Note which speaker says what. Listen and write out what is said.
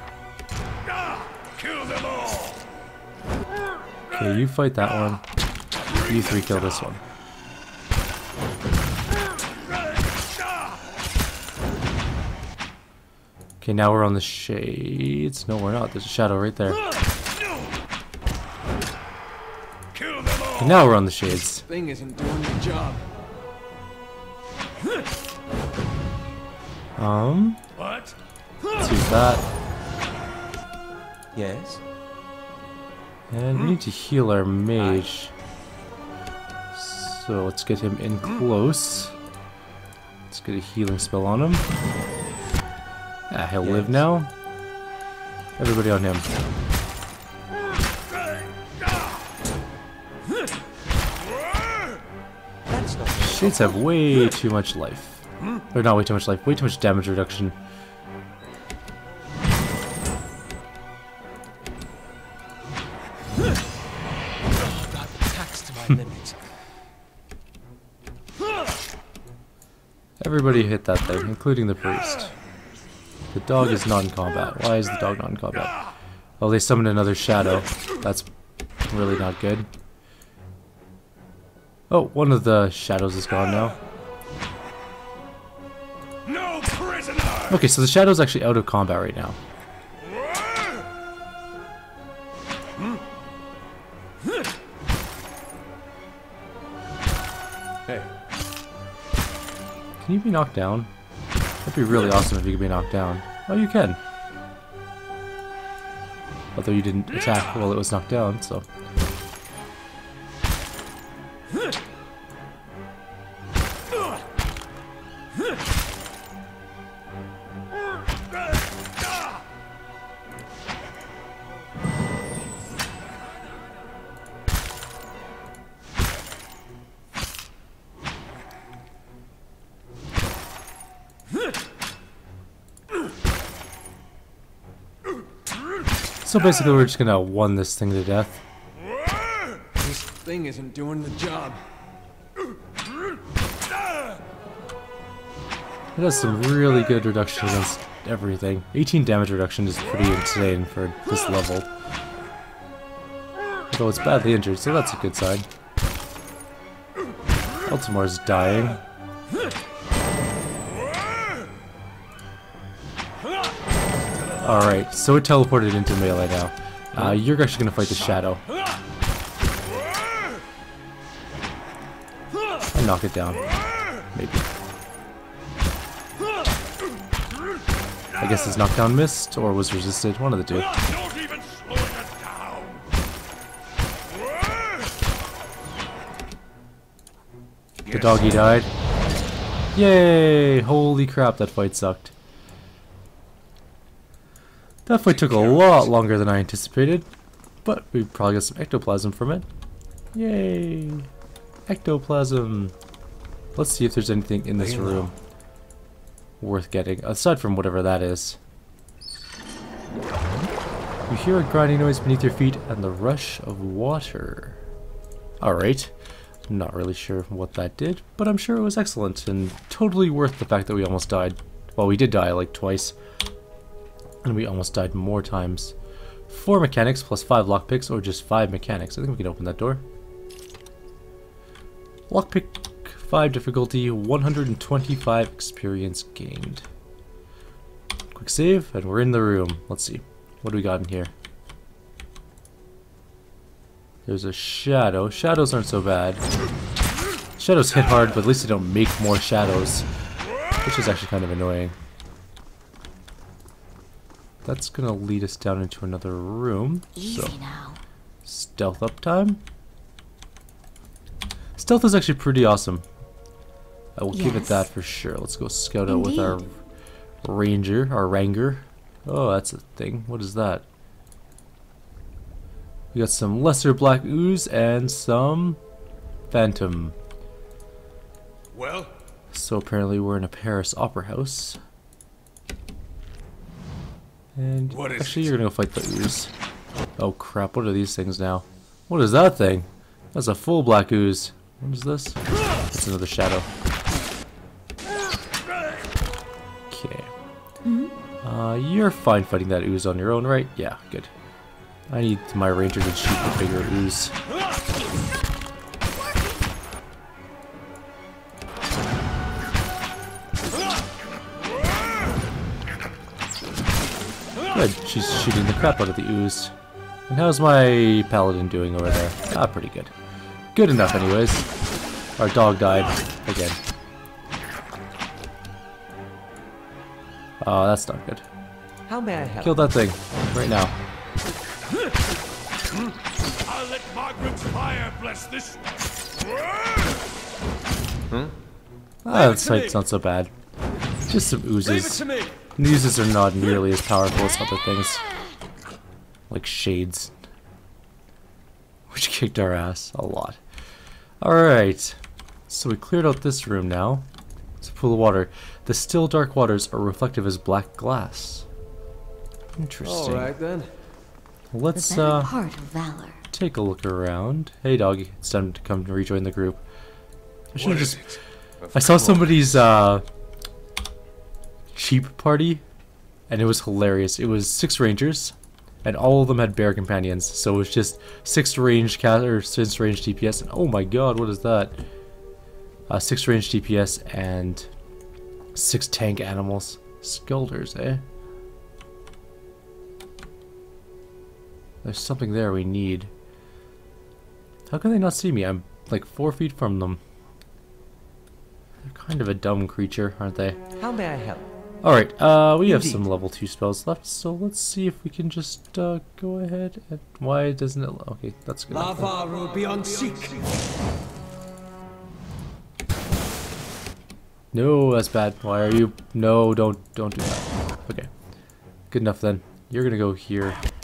Speaker 1: Kill them all.
Speaker 2: Okay, you fight that one. You three kill this one. Okay, now we're on the shades. No, we're not. There's a shadow right there.
Speaker 1: Kill them all.
Speaker 2: Okay, now we're on the shades.
Speaker 3: Thing isn't doing the job.
Speaker 2: Um,
Speaker 1: What?
Speaker 2: let's use that.
Speaker 3: Yes?
Speaker 2: And we need to heal our mage. So let's get him in close. Let's get a healing spell on him. Ah, he'll live now. Everybody on him. Shades have way too much life. Or not way too much life, way too much damage reduction.
Speaker 3: that taxed to my limits.
Speaker 2: Everybody hit that thing, including the priest. The dog is not in combat. Why is the dog not in combat? Oh, they summoned another shadow. That's really not good. Oh, one of the shadows is gone now.
Speaker 1: No prisoner!
Speaker 2: Okay, so the shadow's actually out of combat right now. Hmm?
Speaker 3: Hey,
Speaker 2: Can you be knocked down? That'd be really awesome if you could be knocked down. Oh, you can. Although you didn't attack while it was knocked down, so. So basically, we're just gonna one this thing to death.
Speaker 3: this thing isn't doing the job.
Speaker 2: It has some really good reduction against everything. 18 damage reduction is pretty insane for this level. Though it's badly injured, so that's a good sign. Eltimar's dying. Alright, so it teleported into melee now. Uh, you're actually gonna fight the shadow. And knock it down. Maybe. I guess his knockdown missed, or was resisted, one of the two. The doggy died. Yay! Holy crap, that fight sucked. That fight took a lot longer than I anticipated, but we probably got some ectoplasm from it. Yay! Ectoplasm! Let's see if there's anything in this room worth getting, aside from whatever that is. You hear a grinding noise beneath your feet and the rush of water. Alright. Not really sure what that did, but I'm sure it was excellent and totally worth the fact that we almost died. Well, we did die like twice. And we almost died more times. Four mechanics plus five lockpicks, or just five mechanics. I think we can open that door. Lockpick 5 difficulty, 125 experience gained. Quick save, and we're in the room. Let's see. What do we got in here? There's a shadow. Shadows aren't so bad. Shadows hit hard, but at least they don't make more shadows. Which is actually kind of annoying. That's gonna lead us down into another room.
Speaker 4: Easy
Speaker 2: So,
Speaker 4: now.
Speaker 2: stealth up time. Stealth is actually pretty awesome. I will give it that for sure. Let's go scout out with our ranger, our ranger. Oh, that's a thing. What is that? We got some lesser black ooze and some phantom.
Speaker 1: Well,
Speaker 2: So apparently we're in a Paris opera house. And
Speaker 1: What is
Speaker 2: actually
Speaker 1: it?
Speaker 2: you're gonna go fight the ooze. Oh crap, what are these things now? What is that thing? That's a full black ooze. What is this? It's another shadow. Okay. Uh, you're fine fighting that ooze on your own, right? Yeah, good. I need my ranger to shoot the bigger ooze. Good, she's shooting the crap out of the ooze. And how's my paladin doing over there? Ah, pretty good. Good enough anyways. Our dog died. Again. Oh, that's not good.
Speaker 3: How may I help?
Speaker 2: Kill that thing. Right now.
Speaker 1: I'll let Margaret's fire bless this.
Speaker 2: Ah, that fight's not so bad. Just some
Speaker 3: Leave it
Speaker 2: oozes.
Speaker 3: to me.
Speaker 2: Oozes are not nearly as powerful as other things. Like shades. Which kicked our ass a lot. Alright. So we cleared out this room now. It's a pool of water. The still dark waters are reflective as black glass. Interesting.
Speaker 3: All right then.
Speaker 2: Let's
Speaker 4: better
Speaker 2: uh
Speaker 4: part of valor.
Speaker 2: take a look around. Hey doggy, it's time to come to rejoin the group. I should have just? I saw somebody's uh sheep party and it was hilarious. It was six rangers and all of them had bear companions. So it was just six range cat or six range DPS and oh my god, what is that? Uh, six range DPS and six tank animals. Skuldrs, eh? There's something there we need. How can they not see me? I'm like four feet from them. They're kind of a dumb creature, aren't they?
Speaker 5: How may I help?
Speaker 2: Alright, uh, we have some level 2 spells left, so let's see if we can just, uh, go ahead and... Why doesn't it... Okay, that's good. enough.
Speaker 3: Lava will be on seek.
Speaker 2: No, that's bad. Why are you... No, don't, don't do that. Okay. Good enough then. You're gonna go here.